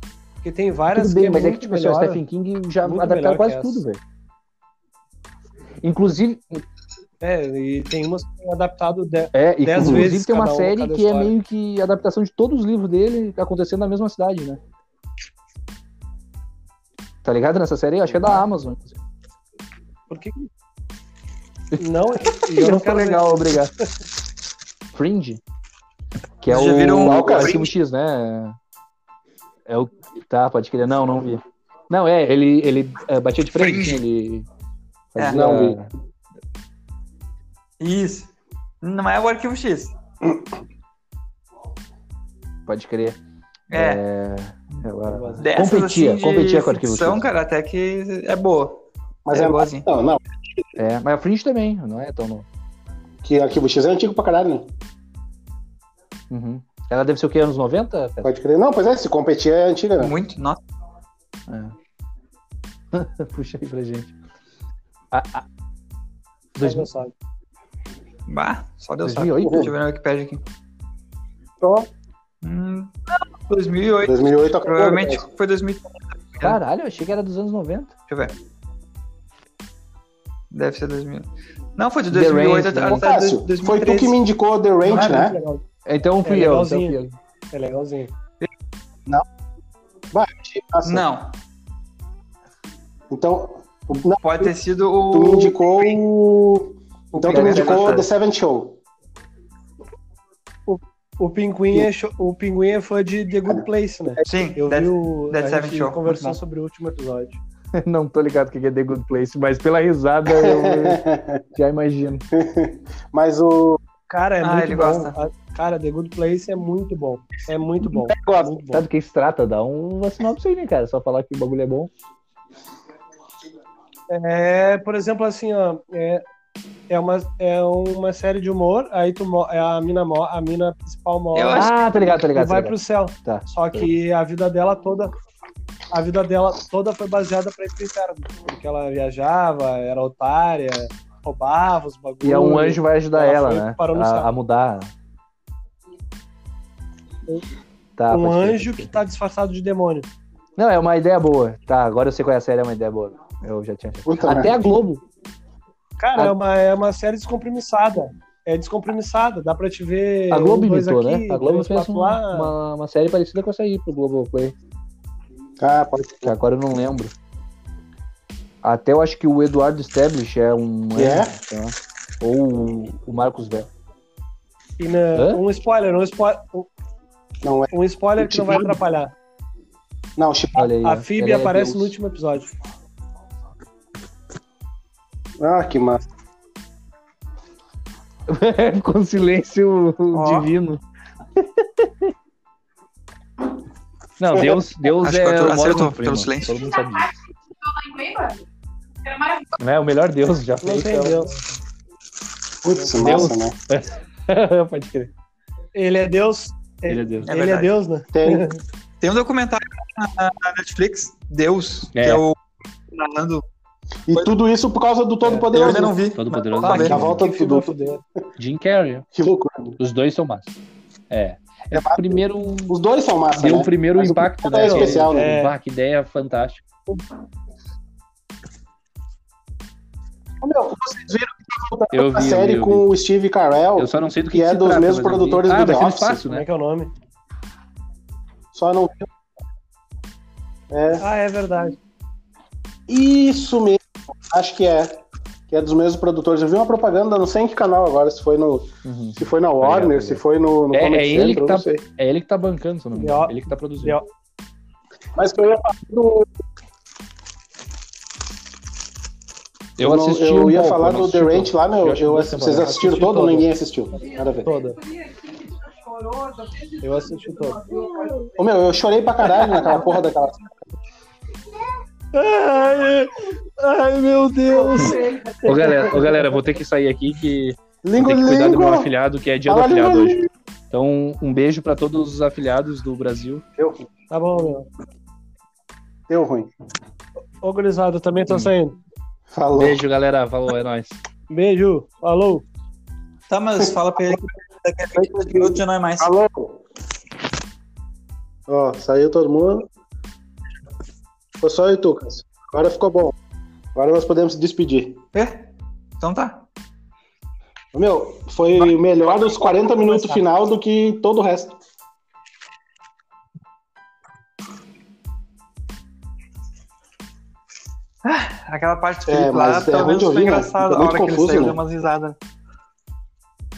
Porque tem várias tudo bem, que é mas é que muito tipo, assim, o melhor. Stephen King já muito melhor adaptaram quase que tudo, essa. velho. Inclusive, É, e tem umas que tem adaptado de, é, e dez inclusive vezes tem uma cada um, série cada que é história. meio que adaptação de todos os livros dele acontecendo na mesma cidade, né? Tá ligado nessa série? Acho que é da Amazon. Por que Não, e eu Não não quero foi Então legal, ver. obrigado. Fringe? Que é Vocês já viram o, o o Fringe? Arquivo X, né? É o... Tá, pode querer. Não, não vi. Não, é, ele, ele eh, batia de frente, né? ele... É. fazia- Não vi. Isso. Não é o arquivo X. Pode crer. É. ela Dessas, competia, assim, de competia com o arquivo ficção, X. cara, até que é boa. Mas é, é, boa, sim. Não, não. É, mas a Fringe também, não é tão novo. Que Arquivo X é antigo pra caralho, né? Uhum. Ela deve ser o quê? Anos 90? Pedro? Pode crer. Não, pois é, se competir é antiga, né? Muito, nossa. É. Puxa aí pra gente. Ah, ah. Dois mil sabe. Bah, só Deus sabe. 2008? Deixa eu ver na Wikipedia aqui. Uhum. Só. Hum, não, 2008. 2008 acabou, Provavelmente né? foi 2008. Caralho, eu achei que era dos anos 90. Deixa eu ver. Deve ser 2000. Não, foi de The 2008 Range, até, né? até Cássio, é dois- 2013. Foi tu que me indicou The Ranch, Ah, né? muito é legal. Então É fui eu. Então fui eu. legalzinho. É legalzinho. Não. Vai, achei indicação. Não. Então. não, Pode ter sido o. Tu me indicou o. Então tu me primeiro indicou Avatar. The Seven Show. O Pinguim, é cho- o Pinguim é fã de The Good Place, né? Sim, eu vi o. That a É, Seven gente Show. conversou Não. sobre o último episódio. Não tô ligado o que é The Good Place, mas pela risada eu já imagino. Mas o. Cara, é Ah, muito ele bom. gosta. A- Cara, The Good Place é muito bom. É muito bom. Muito bom. Sabe do que se trata? Dá um assinal pra você, né, cara? Só falar que o bagulho é bom. É, por exemplo, assim, ó, é, é, uma, é uma série de humor, aí tu mo- é a mina, mo- a mina principal morre. Eu acho- Ah, tá ligado, tá ligado, E tá vai ligado. pro céu. Tá. Só que a vida dela toda. A vida dela toda foi baseada pra ir pro inferno. Porque ela viajava, era otária, roubava os bagulhos. E é um anjo vai ajudar ela, foi- né? parou no céu. A, a mudar. Tá, um pode crer, anjo que tá disfarçado de demônio. Não, é uma ideia boa. Tá, agora eu sei qual é a série, é uma ideia boa. Eu já tinha. né? Até a Globo. Cara, A- é, uma, é uma série descompromissada. É descompromissada, dá pra te ver. A Globo um, dois imitou, aqui, né? A Globo três, fez quatro um- lá. uma, uma série parecida com essa aí pro Globo Play. Ah, pode Que agora eu não lembro. Até eu acho que o Eduardo Stablish é um. É? anjo, sei lá. Ou o- o Marcos Bell. E na- Hã? um spoiler, um spoiler. Não é. Um spoiler que não vai atrapalhar. Não, Chico. Olha aí, A ó. Phoebe Ela é aparece Deus. no último episódio. Ah, que massa. Com silêncio divino. Não, Deus, Deus Acho que o é Arthur o maior acertou primo. pelo silêncio. Todo mundo sabe disso. Era maravilhoso. Não é o melhor Deus já fez. né? tem Deus. Putz, Deus. massa, né? Pode crer. Ele é Deus. Ele é Deus. Ele é verdade. Deus, né? Tem. Tem um documentário na na Netflix, Deus, que é o. Narrando. E tudo isso por causa do É, Todo-Poderoso. Eu ainda não vi. Todo poderoso. é Ah, que a volta do tudo. Jim Carrey. Que loucura. Os dois são massa. É. É o primeiro. Os dois são massa, Deu né? o primeiro Mas o impacto, primeiro né? é especial, né? É. Bah, que ideia fantástica. Ô, meu, vocês viram que tá voltando Eu a vi, eu série vi, eu com o Steve Carell. Eu só não sei do que que é se dos trata, mesmos mas eu vi. produtores Ah, vai do The ser no Office. espaço, Como né? é que é o nome? Só não vi. É. Ah, é verdade. Isso mesmo, acho que é. Que é dos mesmos produtores. Eu vi uma propaganda, não sei em que canal agora, se foi no. Se foi na Warner, Uhum. Obrigado, se foi no, no É, Comedy é ele que Central, tá, não sei. é ele que tá bancando, se eu não me engano. Ele que tá produzindo. Mas que eu ia falar do. Eu não- assisti eu um ia pouco, falar eu não do The assisti Ranch todo. lá, meu. Eu acho eu- duas vocês temporadas. assistiram Assisti todo ou todas. ninguém assistiu? Nada a ver. Toda. Eu assisti toda. Ô, meu, eu chorei pra caralho naquela porra daquela. Ai, ai, meu Deus. Ô galera, ô, galera, vou ter que sair aqui que Lingo, vou ter que cuidar do lingo. meu afilhado, que é dia Fala, do afilhado lingo, hoje. Então, um beijo pra todos os afilhados do Brasil. Deu, Tá bom, meu. deu ruim. Ô, gurizada, eu também tô saindo. Falou. Beijo, galera. Falou, é nóis. Beijo. Falou. Tá, mas fala pra ele que daqui a 20 minutos já não é mais. Alô? Ó, saiu todo mundo. Ficou só eu e tu, Cássio. Agora ficou bom. Agora nós podemos se despedir. É? Então tá. Ô, Meu, foi melhor os 40 minutos final do que todo o resto. Aquela parte do É, Felipe lá, mas é pelo ruim menos de foi ouvir, né? engraçada. Fica A muito hora que ele confuso, saiu, né? deu umas risadas.